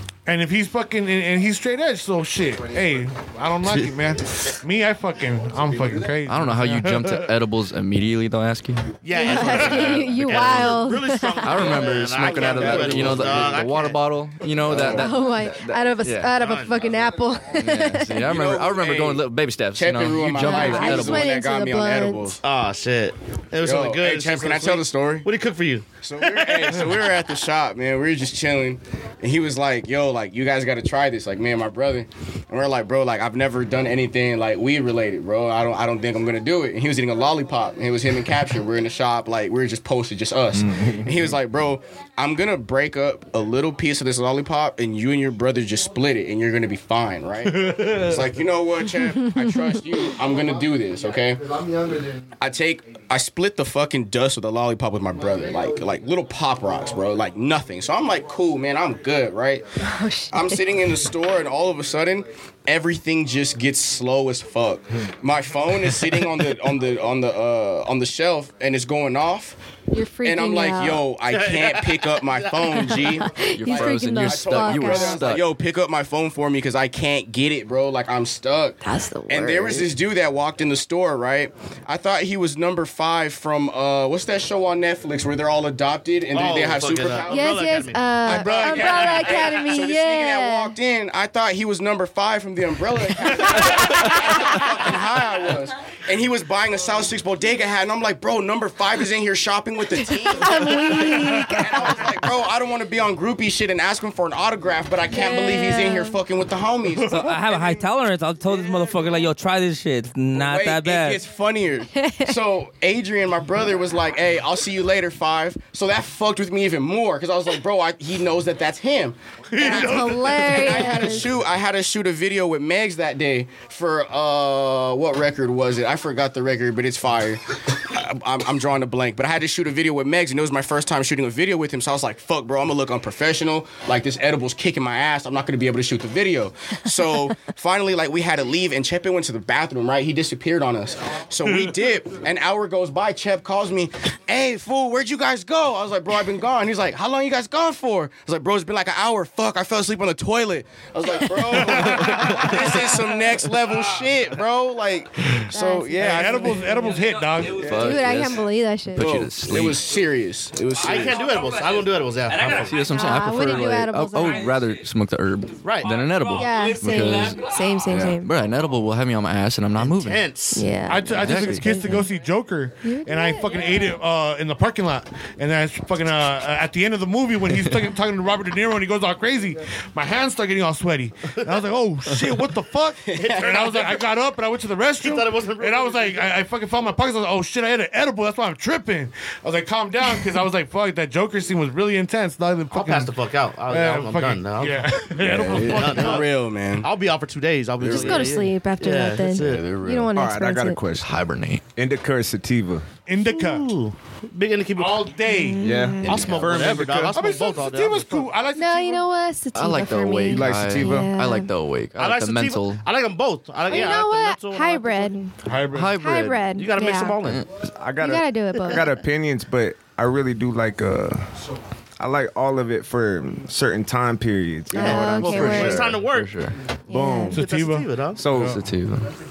And if he's fucking and, and he's straight edge, so shit. Hey, I don't like it, man. Me, I fucking, I'm fucking crazy. I don't know how you jumped to edibles immediately though, Asky. Yeah, it's you, you wild. really strong. I remember smoking out of that, you know, the, the, the water bottle, you know, that. that Oh my! Out of a yeah. out of a fucking apple. yeah, see, I remember, I remember hey, going little baby steps. You Chapin know, you ruined my jump life. out I of just edible. went that into got the me on blunts. edibles. Oh shit! It was Yo, something good. Hey, Chap, Something can I tell sweet. the story? What did he cook for you? So we were, hey, so we were at the shop, man. We were just chilling, and he was like, "Yo, like you guys got to try this." Like me and my brother, and we're like, "Bro, like I've never done anything like weed related, bro. I don't, I don't think I'm gonna do it." And he was eating a lollipop, and it was him and Capture. We're in the shop, like we we're just posted, just us. Mm-hmm. And he was like, "Bro, I'm gonna break up a little piece of this lollipop, and you and your brother just split it, and you're gonna be fine, right?" it's like, you know what, champ? I trust you. I'm gonna do this, okay? I take I split the fucking dust with a lollipop with my brother, like like little pop rocks, bro, like nothing. So I'm like, cool, man, I'm good, right? Oh, I'm sitting in the store, and all of a sudden, everything just gets slow as fuck. My phone is sitting on the on the on the uh, on the shelf, and it's going off, You're freaking and I'm like, out. yo, I can't pick up my phone, G. You're He's freaking frozen. the You're fuck stuck. You out. were I was like, stuck. yo, pick up my phone for me because I can't get it, bro. Like I'm stuck. That's the word. And there was this dude that walked in the store, right? I thought he was number five from uh, what's that show on Netflix where they're all adopted and they, they Oh, have fucking, uh, superpowers? Yes, Umbrella yes. Academy. Uh, Umbrella Umbrella, Academy. Academy. So this nigga that yeah. walked in, I thought he was number five from the Umbrella Academy. That's how fucking high I was. And he was buying a South Six Bodega hat, and I'm like, bro, number five is in here shopping with the team. I'm weak. And I was like, bro, I don't want to be on groupie shit and ask him for an autograph, but I can't believe he's in here fucking with the homies. So I have a high tolerance. I told this motherfucker like, yo, try this shit. It's not Wait, that It bad. gets funnier. so Adrian, my brother, was like, "Hey, I'll see you later, five. So that fucked with me even more because I was like, "Bro, I, he knows that that's him." I had to Hilarious. shoot. I had to shoot a video with Megs that day for uh, what record was it? I forgot the record, but it's fire. I- I'm, I'm drawing a blank, but I had to shoot a video with Megs, and it was my first time shooting a video with him. So I was like, "Fuck, bro, I'm gonna look unprofessional. Like this edible's kicking my ass. I'm not gonna be able to shoot the video." So finally, like we had to leave, and Chep went to the bathroom. Right, he disappeared on us. So we dip. An hour goes by. Chep calls me, "Hey, fool, where'd you guys go?" I was like, "Bro, I've been gone." He's like, "How long you guys gone for?" I was like, "Bro, it's been like an hour. Fuck, I fell asleep on the toilet." I was like, "Bro, this is some next level shit, bro." Like, so That's yeah, Hey, edibles, edibles hit, dog. Dude, Dude, I can't believe that shit. Bro, It was serious. It was. I Serious. can't do edibles. I won't do edibles. Yeah. I gotta see that's what I'm saying. Nah, I I prefer wouldn't do like, edibles. I, I would rather smoke the herb Right. than an edible. Yeah, same, Because- same, same, Yeah. same. Bro, an edible will have me on my ass and I'm not moving. Tense. Yeah. I, t- I took a kids to go see Joker, and I fucking ate it uh, in the parking lot. And then I fucking uh, at the end of the movie when he's talking, talking to Robert De Niro and he goes all crazy, my hands start getting all sweaty. And I was like, oh shit, what the fuck? And I was like, I got up and I went to the restroom, thought it wasn't and I was like, I, I fucking found my pockets. I was like, oh shit, I had an edible. That's why I'm tripping. I was like, calm down, because I was like, fuck, that Joker scene was really intense. Not even I'll fucking. pass the fuck out. I'll, Yeah, I'll, I'm fucking- done now. Yeah, Edibles Yeah, fucking for up. real, man. I'll be out for two days. I'll be Just go to sleep after Yeah, that. Then that's it. Yeah, they're you real. don't want to All right, I experience got a it. question. Hibernate. Indica or sativa? indica Ooh. Big in the keep all Mm-hmm. day. Yeah. I'll smoke whatever, dog. I'll I smoke mean, both all day. sativa's cool. I like No, you sativa. know what? Sativa I like the for me. awake. You like I- sativa? Yeah. I like the awake. I, I like like the sativa. mental. I like them both. I like, Oh, yeah, you I know what? like the mental and I like the- Hybrid. hybrid. Hybrid. Hybrid. You gotta mix Yeah. them all in. I You gotta, gotta do it both. I got opinions, but I really do like uh, I like all of it for certain time periods. You know what I'm Oh, Okay, saying? word. When it's time to For work. sure. Boom. Get that Sativa. sativa, dog. So Sativa.